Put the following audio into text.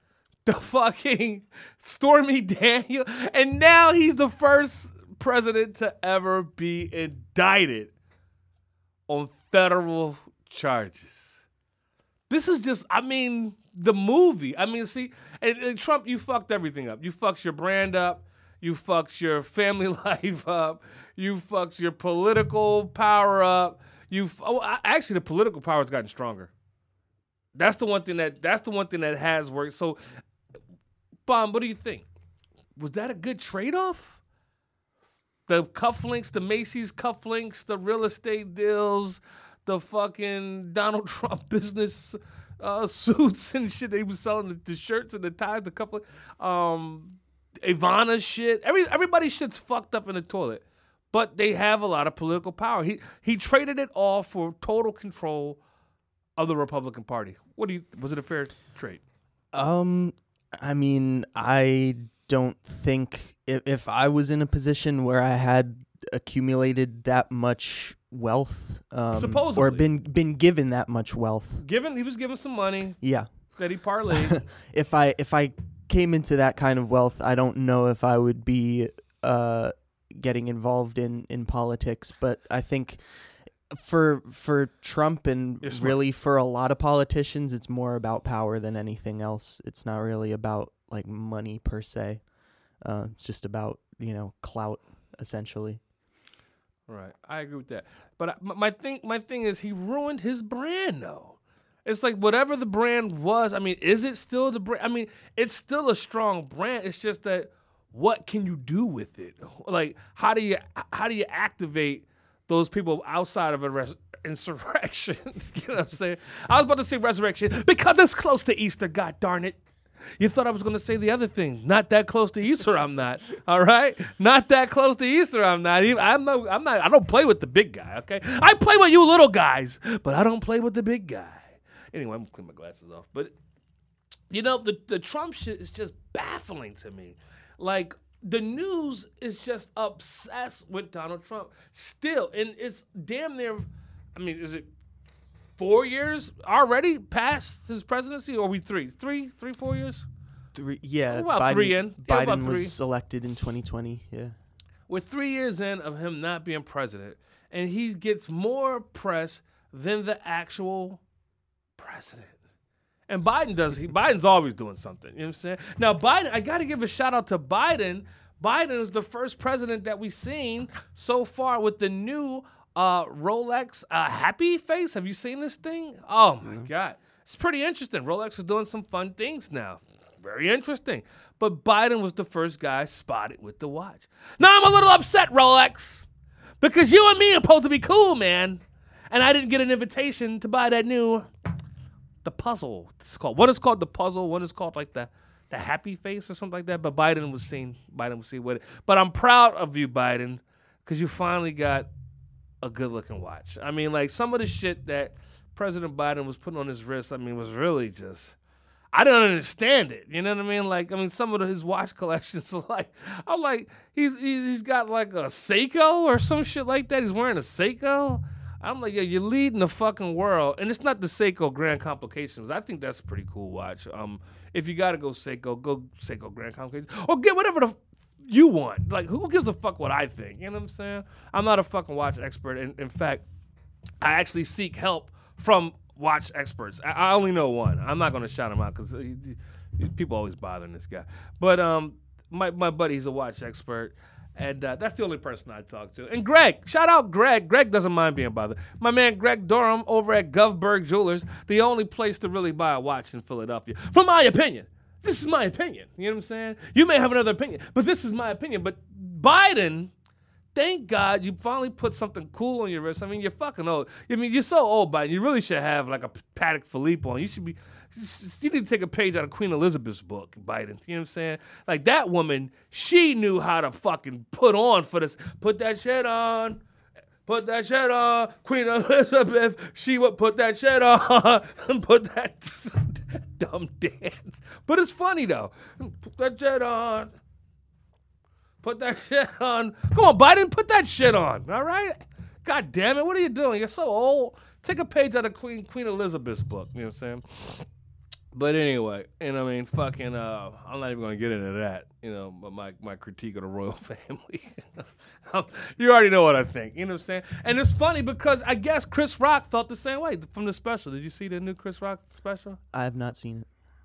the fucking Stormy Daniel, and now he's the first president to ever be indicted on federal charges. This is just, I mean, the movie. I mean, see, and, and Trump, you fucked everything up. You fucked your brand up. You fucked your family life up. You fucked your political power up. You oh, actually the political power has gotten stronger. That's the one thing that that's the one thing that has worked. So, Bomb, what do you think? Was that a good trade off? The cufflinks, the Macy's cufflinks, the real estate deals, the fucking Donald Trump business uh, suits and shit. They was selling the, the shirts and the ties, the couple, um, Ivana shit. Every everybody shit's fucked up in the toilet, but they have a lot of political power. He he traded it all for total control of the Republican Party. What do you? Was it a fair trade? Um, I mean, I don't think if, if I was in a position where I had accumulated that much wealth, um, or been been given that much wealth, Given he was given some money yeah. that he parlayed. If I if I came into that kind of wealth, I don't know if I would be uh getting involved in in politics, but I think for for Trump and really for a lot of politicians it's more about power than anything else. It's not really about like money per se. Uh, it's just about, you know, clout essentially. Right, I agree with that. But I- my my thing, my thing is, he ruined his brand. Though, it's like whatever the brand was. I mean, is it still the brand? I mean, it's still a strong brand. It's just that what can you do with it? Like, how do you how do you activate those people outside of a res- insurrection? you know what I'm saying? I was about to say resurrection because it's close to Easter. God darn it. You thought I was going to say the other thing. Not that close to Easter, I'm not. All right, not that close to Easter, I'm not. I'm not. I'm not. I don't play with the big guy. Okay, I play with you little guys, but I don't play with the big guy. Anyway, I'm gonna clean my glasses off. But you know, the the Trump shit is just baffling to me. Like the news is just obsessed with Donald Trump still, and it's damn near. I mean, is it four years already past his presidency, or are we three, three, three, four years? Three, yeah, oh, About Biden, three in. Yeah, Biden about was elected in 2020. Yeah. We're three years in of him not being president, and he gets more press than the actual president. And Biden does. He, Biden's always doing something. You know what I'm saying? Now, Biden, I got to give a shout out to Biden. Biden is the first president that we've seen so far with the new uh, Rolex uh, Happy Face. Have you seen this thing? Oh my God. It's pretty interesting. Rolex is doing some fun things now. Very interesting. But Biden was the first guy spotted with the watch. Now I'm a little upset, Rolex, because you and me are supposed to be cool, man. And I didn't get an invitation to buy that new the puzzle. It's called one is called the puzzle. One is called like the the happy face or something like that. But Biden was seen. Biden was seen with it. But I'm proud of you, Biden, because you finally got a good looking watch. I mean, like some of the shit that President Biden was putting on his wrist. I mean, was really just. I didn't understand it. You know what I mean? Like, I mean, some of the, his watch collections are like, I'm like, he's, he's he's got like a Seiko or some shit like that. He's wearing a Seiko. I'm like, yeah, you're leading the fucking world, and it's not the Seiko Grand Complications. I think that's a pretty cool watch. Um, if you gotta go Seiko, go Seiko Grand Complications, or get whatever the f- you want. Like, who gives a fuck what I think? You know what I'm saying? I'm not a fucking watch expert. In, in fact, I actually seek help from watch experts. I, I only know one. I'm not gonna shout him out because people always bothering this guy. But um, my my buddy's a watch expert. And uh, that's the only person I talk to. And Greg, shout out Greg. Greg doesn't mind being bothered. My man Greg Durham over at Govberg Jewelers, the only place to really buy a watch in Philadelphia. From my opinion. This is my opinion. You know what I'm saying? You may have another opinion, but this is my opinion. But Biden, thank God you finally put something cool on your wrist. I mean, you're fucking old. I mean, you're so old, Biden. You really should have like a Patek Philippe on. You should be you need to take a page out of Queen Elizabeth's book, Biden. You know what I'm saying? Like that woman, she knew how to fucking put on for this. Put that shit on. Put that shit on. Queen Elizabeth, she would put that shit on put that dumb dance. But it's funny though. Put that shit on. Put that shit on. Come on, Biden, put that shit on. All right? God damn it. What are you doing? You're so old. Take a page out of Queen Queen Elizabeth's book. You know what I'm saying? But anyway, and I mean, fucking, uh, I'm not even gonna get into that, you know, but my, my critique of the royal family. you already know what I think, you know what I'm saying? And it's funny because I guess Chris Rock felt the same way from the special. Did you see the new Chris Rock special? I have not seen it.